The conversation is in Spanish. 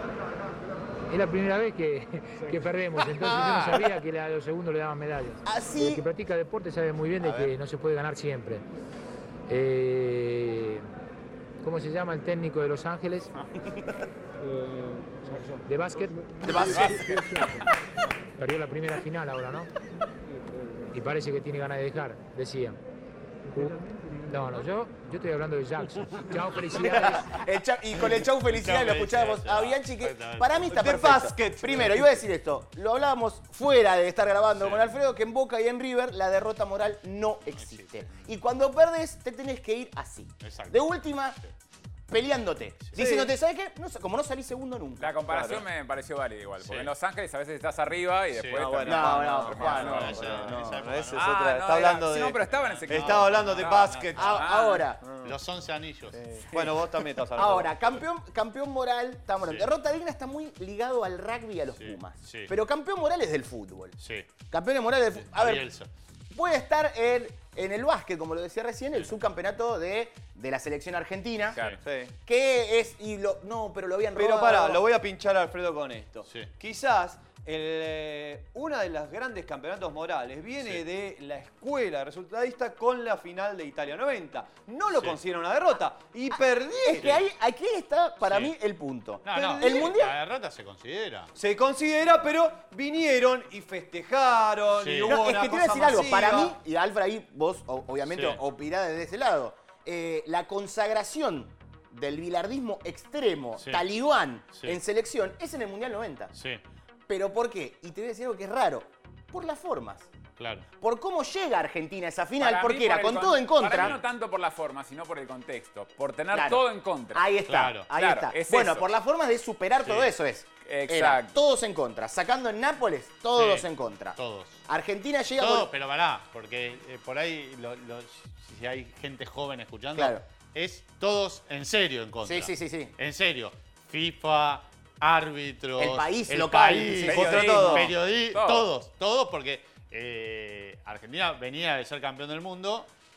Es la primera vez que, que perdemos, entonces yo no sabía que la- a los segundos le daban medallas. Así- El que practica deporte sabe muy bien de que no se puede ganar siempre. Eh, ¿Cómo se llama el técnico de Los Ángeles? ¿De básquet? De básquet. Perdió la primera final ahora, ¿no? Y parece que tiene ganas de dejar, decían. No, no, yo, yo estoy hablando de Jackson. Chao, felicidades. El cha- y con el chau felicidad Chau lo escuchábamos felicidad, a chau. Bianchi que Exactamente. para mí está De perfecto. básquet. Primero, iba a decir esto, lo hablábamos fuera de estar grabando con Alfredo que en Boca y en River la derrota moral no existe. Y cuando perdes te tenés que ir así. Exacto. De última peleándote, diciéndote, ¿sabes qué? No, sa- como no salís segundo nunca. La comparación me pareció válida igual, porque Sí. en Los Ángeles a veces estás arriba y Sí. después... No, bueno, terminás- no, no, terminás- Juan, no, esa- no, esa época esa es no. Ah, otra. no, está era- hablando sí, de. no, pero estaba en ese equipo. Estaba hablando de No, no, básquet. no. A- Ah. ahora, Los 11 anillos. Bueno, vos también estás hablando. Ahora, campeón, campeón moral, estamos hablando. Sí. derrota digna está muy ligado al rugby y a los Sí, Pumas. sí. Pero campeón moral es del fútbol. Sí. Campeones morales del fútbol. A ver, Bielsa. puede estar en, en el básquet, como lo decía recién, el subcampeonato de, de la selección argentina. Claro. Sí. Que es. Y lo, no, pero lo habían Pero robado. pará, lo voy a pinchar a Alfredo con esto. Sí. Quizás el, eh, una de las grandes campeonatos morales viene Sí. de la escuela resultadista con la final de Italia 90. No lo Sí. considera una derrota y perdí. Es que ahí, aquí está para Sí. mí el punto. No, no. El mundial. La derrota se considera. Se considera, pero vinieron y festejaron Sí. y No, hubo No, es una que te cosa iba a decir algo. masiva. Para mí, y Alfred ahí vos o- obviamente Sí. opinás desde ese lado, eh, la consagración del bilardismo extremo, Sí. talibán, Sí. en selección, es en el Mundial 90. Sí, ¿Pero por qué? Y te voy a decir algo que es raro. Por las formas. claro. Por cómo llega Argentina a esa final, Para porque mí, por era el con con- todo en Para mí no contra. tanto por la forma, sino por el contexto. Por tener Claro. todo en contra. Ahí está, Claro, ahí claro, está. es bueno, eso. por las formas de superar todo eso es. Era Exacto. todos en contra. Sacando en Nápoles, todos Sí, en contra. todos. Argentina llega Todo, por- pero pará, porque eh, por ahí, lo- lo- si hay gente joven escuchando, Claro. es todos en serio en contra. Sí, sí, sí, sí. En serio. FIFA, árbitros. El país local, país, sí, periodismo, contra todo. periodi- Todo. todos, todos, porque eh, Argentina venía de ser campeón del mundo.